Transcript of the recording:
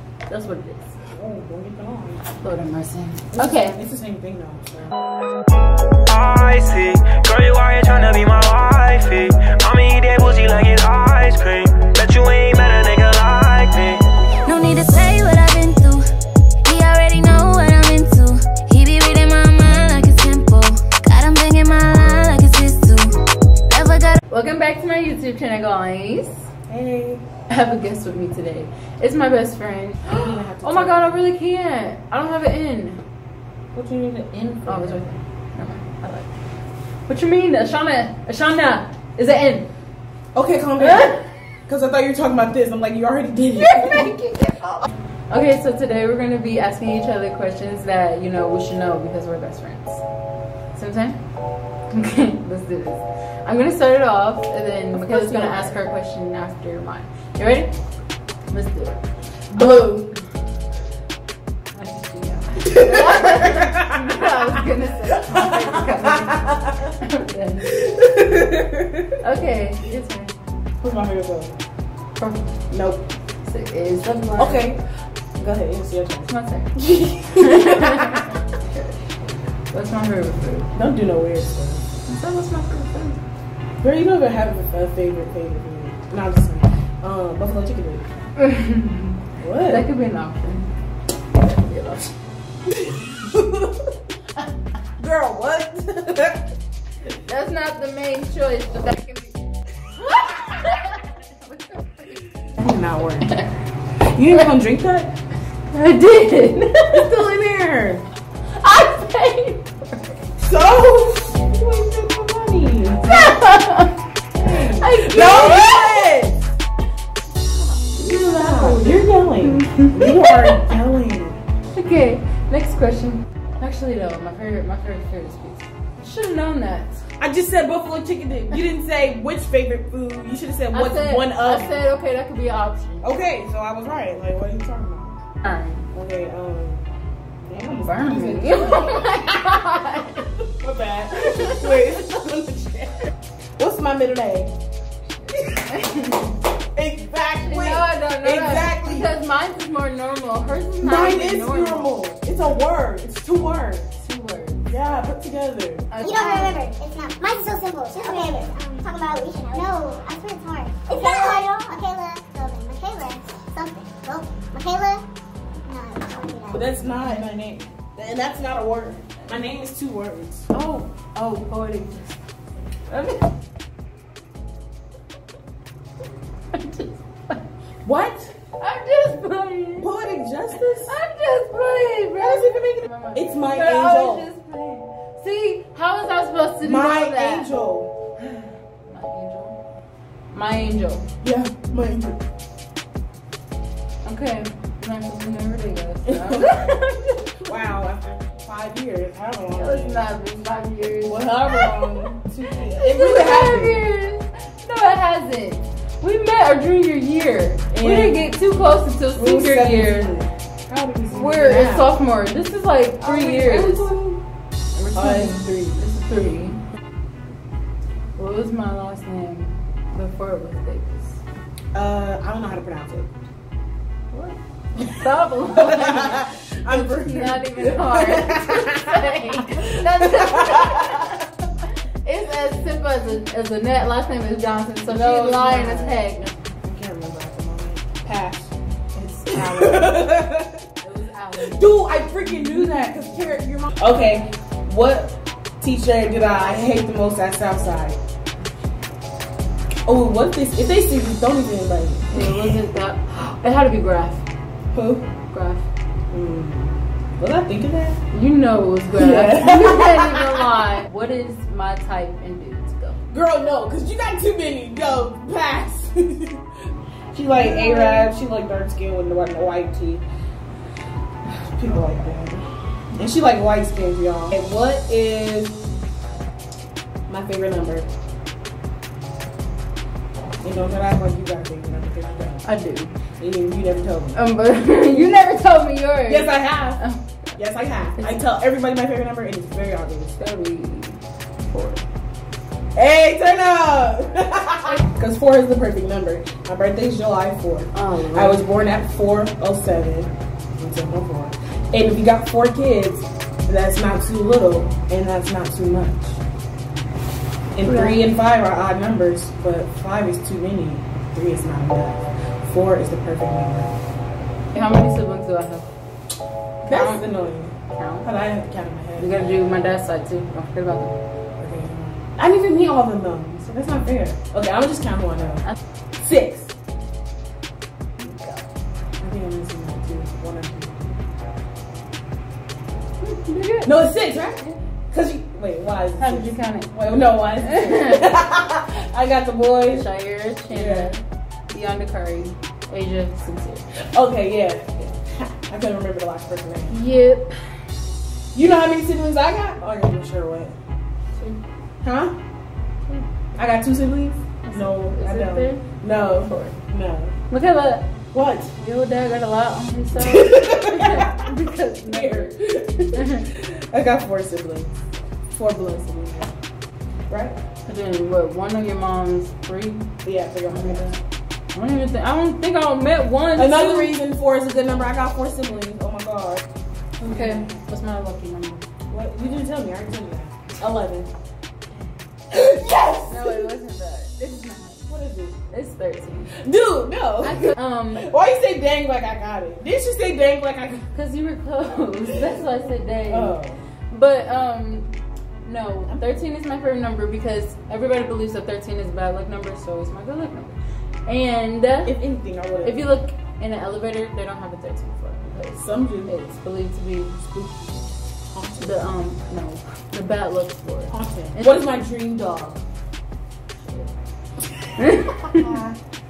That's what it is. Oh, don't get the noise. Lord have mercy. It's Okay. The, it's the same thing though. So. I see. Girl, you out here tryna be my wifey. I'ma eat that pussy like it's ice cream. Bet you ain't met a nigga like me. No need to say what I've been through. He already know what I'm into. He be reading my mind like it's simple. Got him thinking my line like it's his too. Never got Welcome back to my YouTube channel, guys. Hey. I have a guest with me today. It's my best friend. even have to oh my god, I really can't. I don't have an in. What do you need an in for? Oh, it's right there. Never mind. I like. What you mean, Ashana? Ashana, is it in? Okay, calm down. Because I thought you were talking about this. I'm like, you already did it. Okay, so today we're going to be asking each other questions that, you know, we should know because we're best friends. See what I'm saying? Okay, let's do this. I'm going to start it off, and then Makailah's going to ask her question after mine. You ready? Let's do it. Boom. I just do that. I was going to say Okay, it's fine. Where's my favorite go? Nope. So it's the. Okay. Go ahead. It's your turn. It's my turn. What's my favorite food? Don't do no weird stuff. So what's my favorite food? Girl, you don't even have a favorite favorite food. No, I'm just saying. Um, buffalo chicken leg. What? That could be an option. That could be an option. Girl, what? That's not the main choice, but that can be. That not work. You ain't gonna drink that? I did. It's still in there. Actually, no, my favorite, my favorite food is pizza. Should have known that. I just said buffalo chicken dip. You didn't say which favorite food. You should have said what's said, one of. I said, okay, that could be an option. Okay, so I was right. Like, what are you talking about? Alright. Okay, um. Damn, Burn me. Oh my god. My bad. Wait. What's my middle name? exactly. No, I don't know. Exactly. That. Because mine is more normal. Hers is not Mine is normal. It's a word. Together. Okay. You don't remember. It's not. Mine's so simple. She's okay. Um, talking about Alicia now. No, I swear it's hard. It's not hard, y'all. Makailah Golden. Makailah something. Golden. Makailah. No, don't But that's not my name. And that's not a word. My name is two words. Oh, oh, poetic. Justice. What? I'm just playing. Poetic justice? I'm just playing, bro. How's it gonna make it- It's my But I was angel. Supposed to My know that? angel. My angel. My angel. Yeah, my angel. Okay. I'm not supposed to know ridiculous. Wow, after five years, however long. It's not been five years. Well, however long. Two years. It It's really been five years. No, it hasn't. We met our junior year. we didn't get too close until senior year. 17. How did we see We're in that? sophomore. This is like three Oh, years. we're uh, We're twenty. it's three. This is three. What was my last name before it was Davis? Uh, I don't know how to pronounce it. What? Stop lying. I'm It's not even hard to say. That's- it's as simple as a, as a net. Last name is Johnson, so No, she's lying not. as heck. I can't remember at the moment. Pass. It's Alan. It was Alan. Dude, I freaking knew that because Carrot, your mom. Okay, what teacher did I hate the most at Southside? Oh, what this? If they see me, don't even like. It wasn't that. It had to be Graph. Who? Graph. Hmm. Was I thinking that? You know it was Graph. Yeah. you can't even lie. What is my type in dudes? Go. Girl, no, because you got too many. Yo, pass. she like Arab. She like dark skin with the white, the white teeth. People like that. And she like white skins, y'all. And what is my favorite number? And don't try to act like you got a favorite number because you don't. I do. And you, you never told me. Um, but you never told me yours. Yes, I have. Oh, Yes, I have. I tell everybody my favorite number, and it's very obvious. it's four. Hey, turn up! Because four is the perfect number. My birthday's July 4th. Oh, I was born at 407. Until no four. And if you got four kids, that's not too little, and that's not too much. And three and five are odd numbers, but five is too many. Three is not enough. Four is the perfect number. How many siblings do I have? That's annoying. Count. But I have to count in my head. You gotta do my dad's side too. Don't forget about them. Okay. I didn't even meet all of them, so that's not fair. Okay, I'm just count one now. Six. I think I'm missing one, two, one or two. No, it's six, right? Wait, why is How did you count it? Wait, no, why is it six? I got the boys. Shire, Chandler, Deonda Curry, Asia, Sincere. Okay, yeah. I couldn't remember the last person name. Yep. You know how many siblings I got? Oh, you're sure what? Two. Huh? I got two siblings? No, Is I it don't. there? No, Four. no. Look at that. What? Your dad got a lot on side. because Here. I got four siblings. Four blood siblings. Right? And then what? One of your mom's three. Yeah, three them. I don't even think. I don't think I met one. Another two. reason four is a good number. I got four siblings. Oh my god. Okay. What's my lucky number? What? You didn't tell me. I already told you that. Eleven. yes. No, it wasn't that. It's not. What is it? It's thirteen. Dude, no. I um, Why you say dang like I got it? Didn't you say dang like I got cause you were close. That's why I said dang. Oh. But um, no, thirteen is my favorite number because everybody believes that thirteen is a bad luck number, so it's my good luck number. And If anything, I would if you look in an elevator, they don't have a thirteen floor because Some do. it's believed to be spooky. the um no the bad luck floor. Haunted. What is my dream dog?